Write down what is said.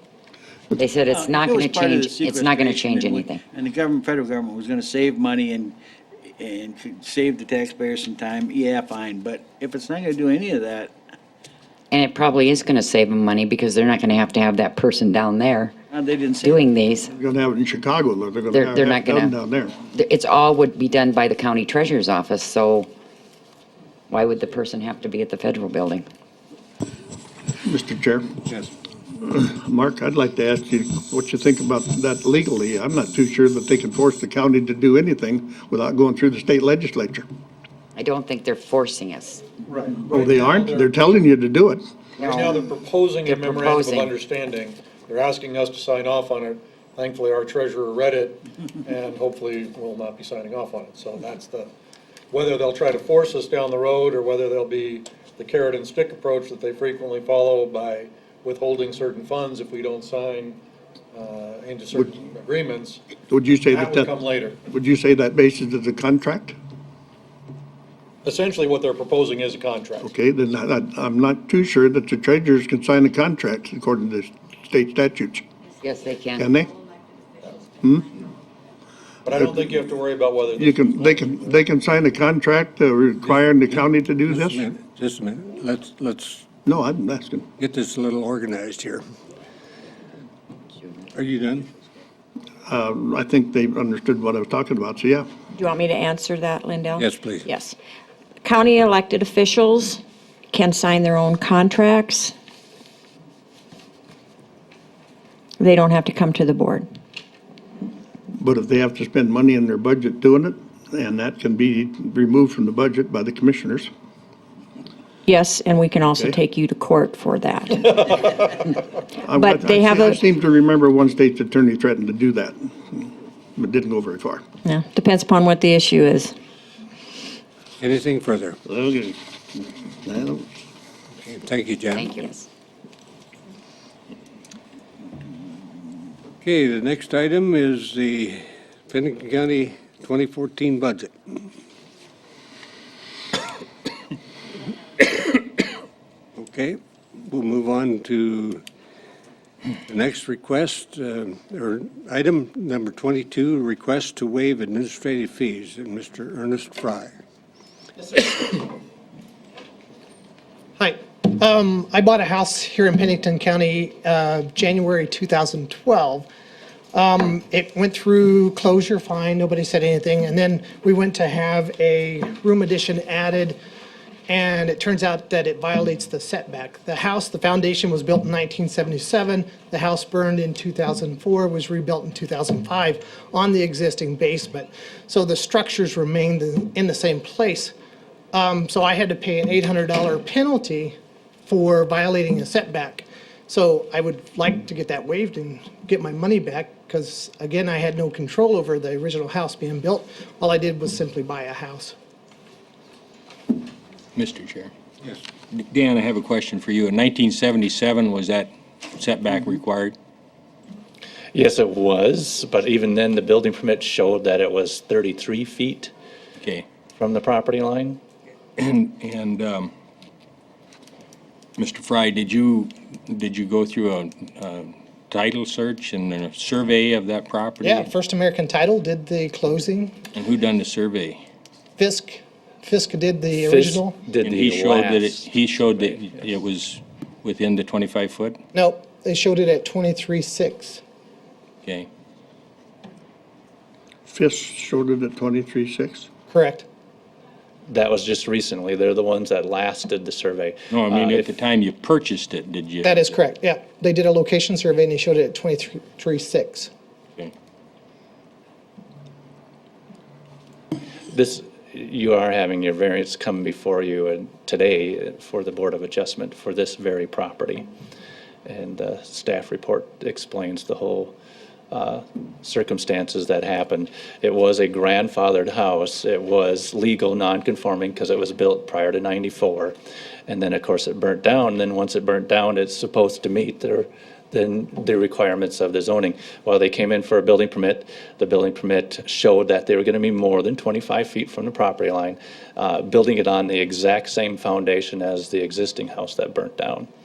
They said it's not Uh, It was going to part of the change, it's not going to sequestration change and we- anything. And the government, federal government was going to save money and, and could save the taxpayers some time, yeah, fine, but if it's not going to do any of that, And it probably is going to save them money because they're not going to have to have that person down there uh, they didn't say. doing these. They're gonna have it in Chicago, though. They're They're- gonna have they're not it done gonna- down there. Th- It's all would be done by the county treasurer's office, so why would the person have to be at the federal building? Mr. Chair, Yes. Mark, I'd like to ask you what you think about that legally. I'm not too sure that they can force the county to do anything without going through the state legislature. I don't think they're forcing us. Right. Oh, they aren't? They're telling you to do it. Right now, they're proposing They're a memorandum of proposing. understanding. They're asking us to sign off on it. Thankfully, our treasurer read it, and hopefully will not be signing off on it. So that's the, whether they'll try to force us down the road, or whether they'll be the carrot and stick approach that they frequently follow by withholding certain funds if we don't sign uh, into certain agreements, Would you say that that would come that, later. would you say that basis is a contract? Essentially, what they're proposing is a contract. Okay, then I, I- I'm not too sure that the treasurers can sign a contract according to state statutes, Yes, they can can. they? But I don't think you have to worry about whether. You can, they can, they can sign a contract uh, requiring the county to do Just a this? minute, Just a minute. Let's, let's No, I'm asking. get this a little organized here. Are you done? I think they understood what I was talking about, so yeah. Do you want me to answer that, Lindell? Yes, please. Yes. County elected officials can sign their own contracts. They don't have to come to the board. But if they have to spend money in their budget doing it, and that can be removed from the budget by the commissioners. Yes, and we can also Okay. take you to court for that. I- But they I- have I a- seem to remember one state's attorney threatened to do that, but didn't go very far. Yeah, Depends upon what the issue is. Anything further? Okay. Well, Okay, Thank you, Jan. Thank you. Okay, the next item is the Pennington County 2014 budget. Okay, we'll move on to the next request, uh, or item number 22, request to waive administrative fees, and Mr. Ernest Fry. Hi. Um, I bought a house here in Pennington County, uh, January 2012. Um, it went through closure, fine, nobody said anything, and then we went to have a room addition added, and it turns out that it violates the setback. The house, the foundation was built in 1977, the house burned in 2004, was rebuilt in 2005 on the existing basement. So the structures remained in- in the same place so I had to pay an $800 penalty for violating a setback. So I would like to get that waived and get my money back, because again, I had no control over the original house being built. All I did was simply buy a house. Mr. Chair. Yes. Dan, I have a question for you. In 1977, was that setback required? Yes, it was, but even then, the building permit showed that it was 33 feet Okay. from the property line. And, um, Mr. Fry, did you, did you go through a a title search and a survey of that property? Yeah, First American Title did the closing. And who done the survey? Fisk, Fisk did the Fisk original. Did And he the showed that it- last. He showed that it was within the 25-foot? Nope, they showed it at 23.6. Okay. Fisk showed it at twenty-three-six. Correct. That was just recently. They're the ones that last did the survey. No, I mean, Uh, at if- the time you purchased it, did you? That is correct, yeah. They did a location survey and they showed it at 23.6. Okay. This, you are having your variance come before you uh, today for the Board of Adjustment for this very property. And the staff report explains the whole uh, circumstances that happened. It was a grandfathered house. It was legal, non-conforming, because it was built prior to 94. And then, of course, it burnt down. Then, once it burnt down, it's supposed to meet their, then the requirements of the zoning. While they came in for a building permit, the building permit showed that they were going to be more than 25 feet from the property line, uh, building it on the exact same foundation as the existing house that burnt down.